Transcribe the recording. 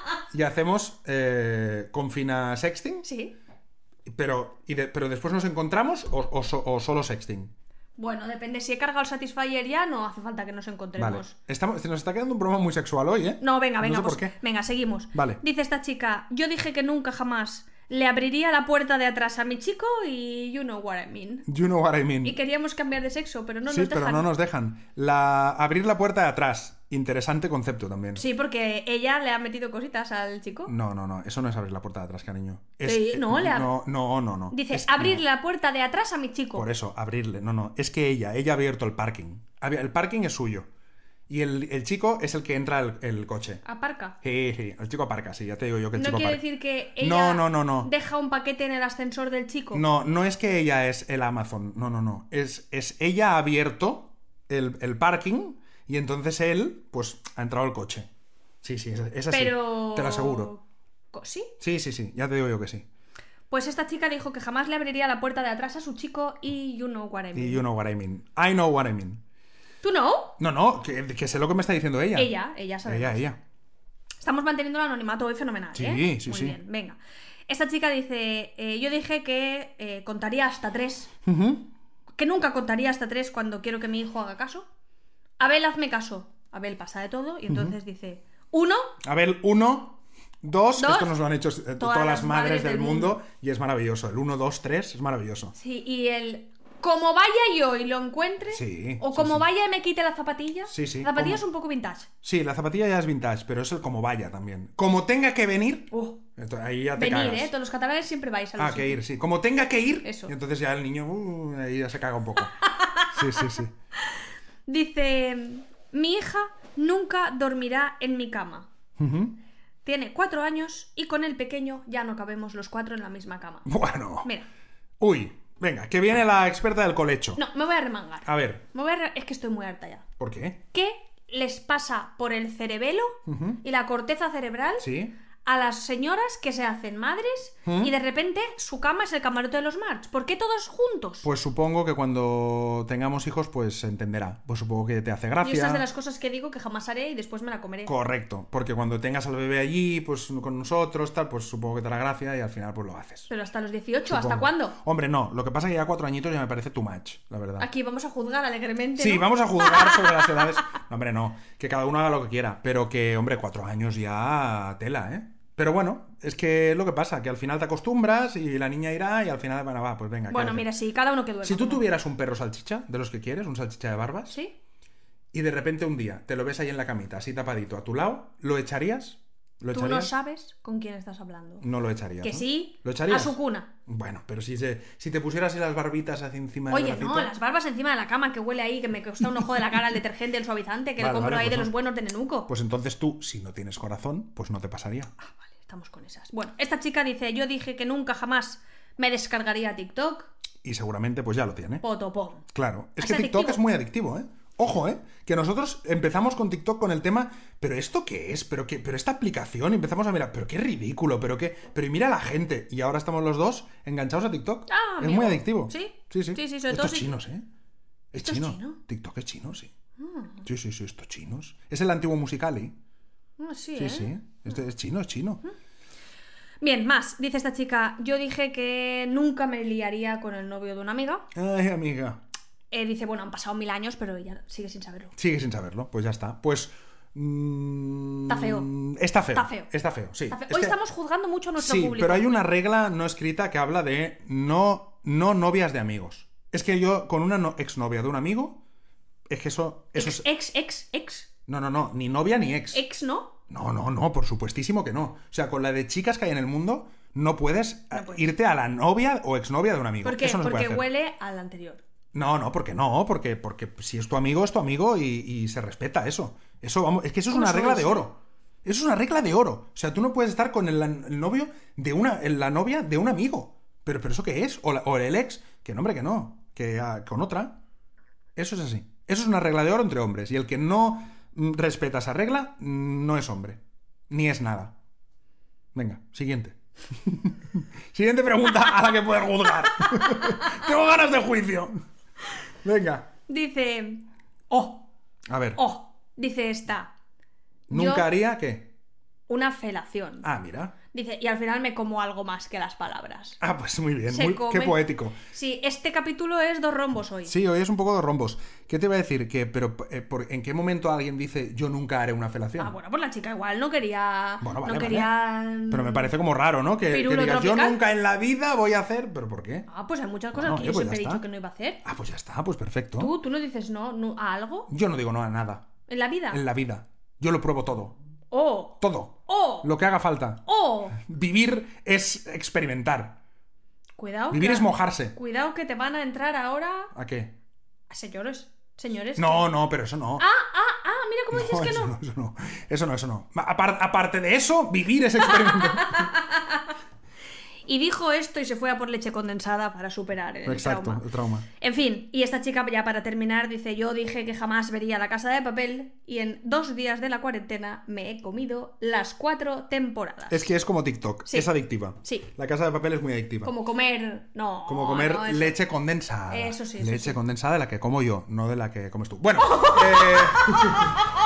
y hacemos eh, confina sexting. Sí. Pero, y de- pero después nos encontramos o, o so- o solo sexting. Bueno, depende. Si he cargado el Satisfyer ya, no hace falta que nos Vale. encontremos. Estamos, se nos está quedando un programa muy sexual hoy, ¿eh? No, venga, venga, No sé pues, por qué. venga, seguimos. Vale. Dice esta chica, yo dije que nunca jamás le abriría la puerta de atrás a mi chico y you know what I mean. You know what I mean. Y queríamos cambiar de sexo, pero no Mm. sí, nos pero dejan. no nos dejan. La, abrir la puerta de atrás. Interesante concepto también. Sí, porque ella le ha metido cositas al chico. No, no, no. Eso no es abrir la puerta de atrás, cariño. Es- eh, Sí, no, le ab- no, no, no, no. Dice, Es- abrir no. la puerta de atrás a mi chico. Por eso, abrirle. No, no. Es que ella, ella ha abierto el parking. Hab- El parking es suyo. Y el, el chico es el que entra el, el coche. Aparca. Sí, sí, el chico aparca, sí, ya te digo yo que el Ah. Este chico No quiere aparca. decir que No, ella no, no, no. deja un paquete en el ascensor del chico. No, no es que ella es el Amazon. No, no, no. Es, es ella ha abierto el, el parking y entonces él, pues, ha entrado el coche. Sí, sí, es, es así. pero... Te lo aseguro. Co- ¿Sí? Sí, sí, sí, ya te digo yo que sí. Pues esta chica dijo que jamás le abriría la puerta de atrás a su chico y you know what I mean. Y you know what I mean. I know what I mean. ¿Tú no? No, no, que, que sé lo que me está diciendo ella. Ella, ella sabe. Ella, ella. Estamos manteniendo el anonimato hoy fenomenal, Sí, ¿eh? sí, Muy sí. bien, venga. Esta chica dice, eh, yo dije que eh, contaría hasta tres, Ujú. que nunca contaría hasta tres cuando quiero que mi hijo haga caso. Abel, hazme caso. Abel pasa de todo y entonces dice, uno, A ver, uno, dos, Dos. esto nos lo han hecho eh, todas, las madres del mundo, y es maravilloso. El uno, dos, tres es maravilloso. sí, y el Como vaya yo y lo encuentre, Sí, o sí, como sí. vaya y me quite la zapatilla, Sí, sí, la como- zapatilla es un poco vintage. Sí, la zapatilla ya es vintage, pero es el como vaya también. Como tenga que venir, Oh, entonces ahí ya te venir, cagas. ¿eh? Todos los catalanes siempre vais a los Ah, que ir, sí. Como tenga que ir, Eso. y entonces ya el niño uh, ahí ya se caga un poco. Sí, sí, sí. Dice, mi hija nunca dormirá en mi cama. Ujú. Tiene cuatro años y con el pequeño ya no cabemos los cuatro en la misma cama. Bueno. Mira, Uy, venga, que viene la experta del colecho. no, me voy a remangar. A ver, Me voy a re- Es que estoy muy harta ya. ¿por qué? ¿Qué les pasa por el cerebelo Ujú. y la corteza cerebral Sí. a las señoras que se hacen madres y de repente su cama es el camarote de los March? ¿Por qué todos juntos? Pues supongo que cuando tengamos hijos, pues se entenderá. Pues supongo que te hace gracia. y esas de las ¿eh? cosas que digo que jamás haré y después me la comeré. Correcto, porque cuando tengas al bebé allí, pues con nosotros, tal, pues supongo que te hará gracia y al final pues lo haces. Pero hasta los 18, ¿hasta Supongo. cuándo? Hombre, no, lo que pasa es que ya cuatro añitos ya me parece too much, la verdad. Aquí vamos a juzgar alegremente. Sí, ¿no? vamos a juzgar sobre las edades. No, hombre, no, que cada uno haga lo que quiera, pero que, hombre, cuatro años ya tela, ¿eh? Pero bueno, es que es lo que pasa, que al final te acostumbras y la niña irá y al final, bueno, va, pues venga. Bueno, quédate. mira, sí, cada uno que duerma. Si tú ¿no? tuvieras un perro salchicha, de los que quieres, un salchicha de barbas, ¿Sí? y de repente un día te lo ves ahí en la camita, así tapadito, a tu lado, ¿lo echarías? ¿Lo Tú no echarías? sabes con quién estás hablando. No lo echarías. que ¿no? sí, ¿Lo a echarías? su cuna. Bueno, pero si, se, si te pusieras así las barbitas hacia encima Oye, del bracito... no, las barbas encima de la cama que huele ahí, que me cuesta un ojo de la cara el detergente, el suavizante, que lo Vale, compro vale, ahí pues de no. los buenos de Nenuco. Pues entonces tú, si no tienes corazón, pues no te pasaría. Ah, vale, estamos con esas. Bueno, esta chica dice: Yo dije que nunca jamás me descargaría TikTok. Y seguramente pues ya lo tiene. Potopón. Claro. Es Es que TikTok adictivo. es muy adictivo, ¿eh? Ojo, ¿eh? Que nosotros empezamos con TikTok con el tema, pero ¿esto qué es? ¿Pero qué? ¿Pero esta aplicación? Y empezamos a mirar, pero qué ridículo, pero qué... Pero y mira la gente. Y ahora estamos los dos enganchados a TikTok. Ah, es amigo. muy adictivo. Sí. Sí, sí. Sí, sí, sobre Estos todo si- chinos, ¿eh? Es ¿Esto es chino. chino? TikTok es chino, sí. Sí, sí, sí, estos chinos. Es el antiguo Musicali. Ah, sí, Sí, ¿eh? sí. Este es chino, es chino. Bien, más. Dice esta chica: Yo dije que nunca me liaría con el novio de una amiga. Ay, amiga. Eh, dice: Bueno, han pasado mil años, pero ella sigue sin saberlo. Sigue sin saberlo, pues ya está. Pues. mm, Está feo. Está feo. Está feo. Está feo, sí. Está fe- Es Hoy que- estamos juzgando mucho a nuestro Sí, público. pero hay una regla no escrita que habla de no, no novias de amigos. Es que yo, con una no- exnovia de un amigo, es que eso. eso Ex, es- ex, ex, ex, No, no, no. Ni novia ni ex. ex, ¿no? No, no, no, por supuestísimo que no. O sea, con la de chicas que hay en el mundo, no puedes, eh, puedes. irte a la novia o exnovia de un amigo. ¿Por qué? Eso no se puede Porque hacer. huele al anterior. No, no, porque no, porque, porque si es tu amigo, es tu amigo y, y se respeta eso. Eso, vamos, es que eso es ¿Cómo una sois? regla de oro. Eso es una regla de oro. O sea, tú no puedes estar con el, el novio de una, el- la novia de un amigo. Pero, pero ¿eso qué es? O, la- o el ex, que no, hombre, que no, que ah, con otra. Eso es así. Eso es una regla de oro entre hombres. Y el que no mm, respeta esa regla, mm, no es hombre. Ni es nada. Venga, siguiente. siguiente pregunta a la que puedes juzgar. Tengo ganas de juicio. Venga. Dice. Oh, A ver. oh. Dice esta. ¿Nunca yo- haría qué? Una felación. Ah, mira. Dice, y al final me como algo más que las palabras. Ah, pues muy bien. Se muy- come. Qué poético. Sí, este capítulo es dos rombos hoy. Sí, hoy es un poco de rombos. ¿Qué te iba a decir? Que, pero, eh, por- ¿En qué momento alguien dice yo nunca haré una felación? Ah, bueno, pues la chica igual no quería. Bueno, vale, no vale. quería. Pero me parece como raro, ¿no? Que, que Pirulo digas yo tropical". nunca en la vida voy a hacer. ¿Pero por qué? Ah, pues hay muchas cosas No, que eh, yo pues ya siempre he está. dicho que no iba a hacer. Ah, pues ya está, pues perfecto. Tú, tú no dices no, no a algo Yo no digo no a nada. en la vida. En la vida. Yo lo pruebo todo. Oh, Todo. oh, Lo que haga falta. oh. Vivir es experimentar. Cuidado. Vivir que- es mojarse. Cuidado que te van a entrar ahora. ¿A qué? Señores, señores. No, no, pero eso no. Ah, ah, ah, mira cómo dices No, que eso no. no, eso no. Eso no, eso no. Ma- apar- aparte de eso, vivir es experimentar. Y dijo esto y se fue a por leche condensada para superar el Exacto, trauma. el trauma. En fin, y esta chica ya para terminar dice, yo dije que jamás vería la casa de papel y en dos días de la cuarentena me he comido las cuatro temporadas. Es que es como TikTok, Sí. es adictiva. Sí. La casa de papel es muy adictiva. Como comer... No. Como comer no, eso- leche condensada. Eso sí, eso Leche sí. condensada de la que como yo, no de la que comes tú. Bueno, eh,